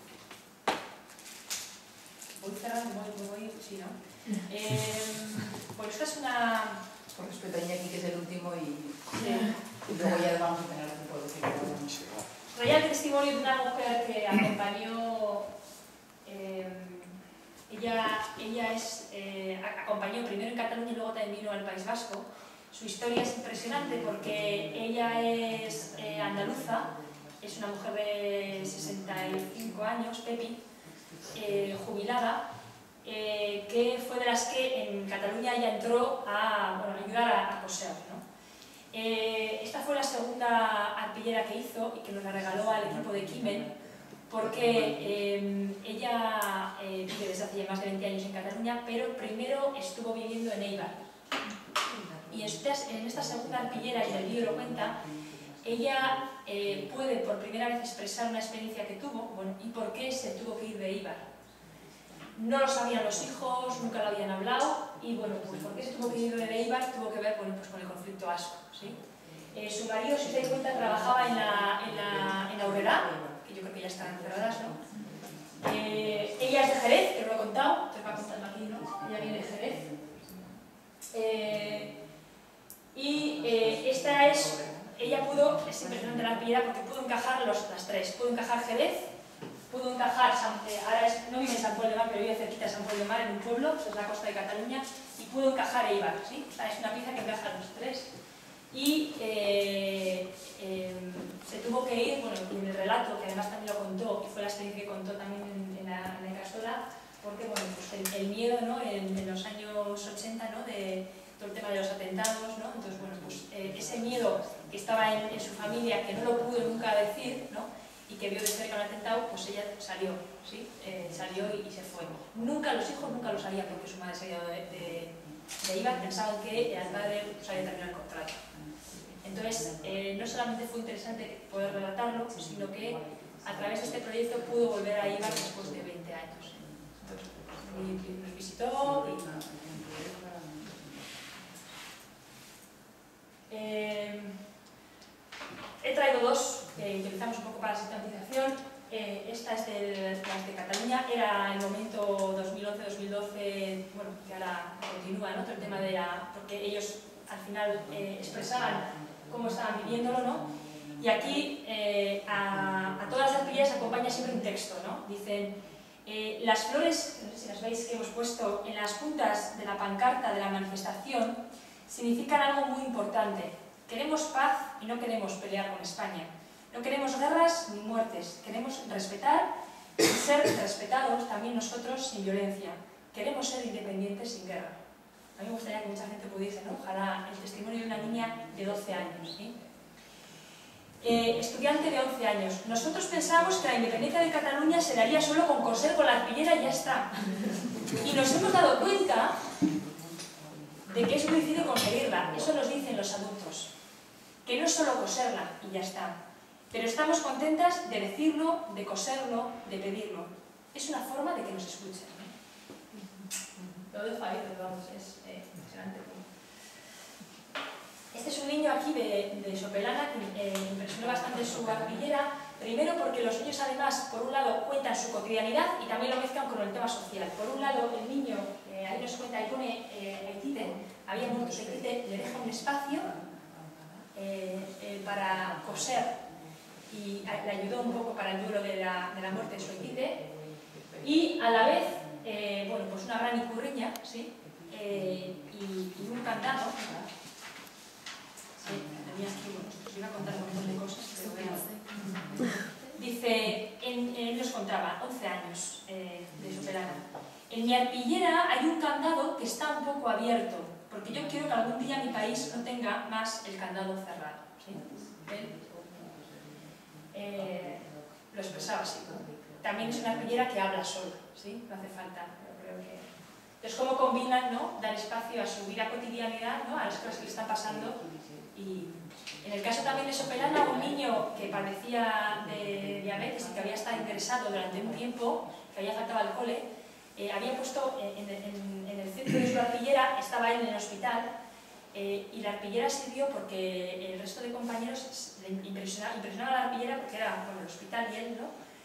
cerrando, me voy, me voy, sí, ¿no? Eh, pues esta es una... Con respecto a Iñaki, que es el último, y, Sí. y luego ya vamos a tener tiempo de decir algo. Traía el testimonio de una mujer que acompañó, eh, ella, ella es, eh, acompañó primero en Cataluña y luego también vino al País Vasco. Su historia es impresionante porque ella es eh, andaluza, es una mujer de 65 años, Pepi, eh, jubilada, eh, que fue de las que en Cataluña ella entró a bueno, ayudar a, a coser. ¿no? Eh, esta fue la segunda arpillera que hizo y que nos la regaló al equipo de Kimen porque eh, ella eh, vive desde hace ya más de 20 años en Cataluña, pero primero estuvo viviendo en Eibar. Y estas- en esta segunda arpillera, y el vídeo lo cuenta, ella eh, puede por primera vez expresar una experiencia que tuvo bueno, y por qué se tuvo que ir de Eibar. No lo sabían los hijos, nunca lo habían hablado, y bueno, pues por qué se tuvo que ir de Eibar tuvo que ver bueno, pues con el conflicto asco. ¿sí? Eh, su marido, si os dais cuenta, trabajaba en la, en la, en Aurrera, que yo creo que ya están cerradas, ¿no? Eh, ella es de Jerez, que lo he contado, te va contando aquí, ¿no? Ella viene de Jerez. Eh, y eh, esta es, ella pudo, es impresionante la arpillera porque pudo encajar los, las tres, pudo encajar Jerez, pudo encajar, San- eh, ahora es- no vive en San Paul de Mar, pero vive cerquita de San Paul de Mar, en un pueblo, que es la costa de Cataluña, y pudo encajar Eibar, ¿sí? O sea, es una pieza que encaja los tres. Y eh, eh, se tuvo que ir, bueno, en el relato, que además también lo contó, y fue la experiencia que contó también en, en la, en la Ikastola, porque bueno, pues el, el miedo ¿no? en, en los años 80 ¿no? de todo el tema de los atentados, ¿no? entonces bueno, pues eh, ese miedo que estaba en, su familia, que no lo pudo nunca decir, ¿no? y que vio de cerca un atentado, pues ella salió, ¿sí? Eh, salió y, se fue. Nunca los hijos nunca lo sabían porque su madre se había de, de, de Ibar, pensaban que el padre pues, había terminado el contrato. Entonces, eh, no solamente fue interesante poder relatarlo, sino que a través de este proyecto pudo volver a Ibar después de 20 años. Entonces, nos visitó y... Eh, he traído dos que utilizamos un poco para la sistematización. Eh, esta es de las de Cataluña, era el momento 2011-2012, bueno, que ahora continúa, ¿no? Todo el tema de la... porque ellos al final eh, expresaban cómo estaban viviéndolo, ¿no? Y aquí eh, a, a todas las pillas acompaña siempre un texto, ¿no? Dicen, eh, las flores, no sé si las veis que hemos puesto en las puntas de la pancarta de la manifestación, significan algo muy importante. Queremos paz y no queremos pelear con España. No queremos guerras ni muertes. Queremos respetar y ser respetados también nosotros sin violencia. Queremos ser independientes sin guerra. A mí me gustaría que mucha gente pudiese, ¿no? Ojalá el testimonio de una niña de 12 años. Eh, estudiante de 11 años. Nosotros pensamos que la independencia de Cataluña se daría solo con coser con la arpillera y ya está. Y nos hemos dado cuenta de que es muy difícil conseguirla. Eso nos dicen los adultos. Que no es solo coserla y ya está. Pero estamos contentas de decirlo, de coserlo, de pedirlo. Es una forma de que nos escuchen. Lo dejo ahí, pero vamos, es eh, impresionante. Este es un niño aquí de, de Sopelana que eh, impresionó bastante su arpillera. Primero porque los niños además, por un lado, cuentan su cotidianidad y también lo mezclan con el tema social. Por un lado, el niño, ahí nos cuenta, ahí pone eh, Aitite, había muerto su Aitite, le deja un espacio eh, eh, para coser y le ayudó un poco para el duelo de la, de la muerte de su. Y a la vez, eh, bueno, pues una gran icurriña, ¿sí? Eh, y, y un candado. Sí, tenía aquí, os iba a contar un montón de cosas, pero bueno. Dice, en, él nos contaba, 11 años eh, de su pelana. En mi arpillera hay un candado que está un poco abierto, porque yo quiero que algún día mi país no tenga más el candado cerrado. ¿sí? Eh, lo expresaba así. También es una arpillera que habla sola, ¿sí? no hace falta. Creo que... Entonces, cómo combinan ¿no? dar espacio a su vida cotidianidad, ¿no? a las cosas que le están pasando. Y en el caso también de Sopelana, un niño que padecía de diabetes y que había estado ingresado durante un tiempo, que había faltado al cole, eh, había puesto en, en- en el centro de su arpillera, estaba él en el hospital, eh, y la arpillera sirvió porque el resto de compañeros le impresionaba, impresionaba la arpillera porque era bueno, el hospital y él, ¿no?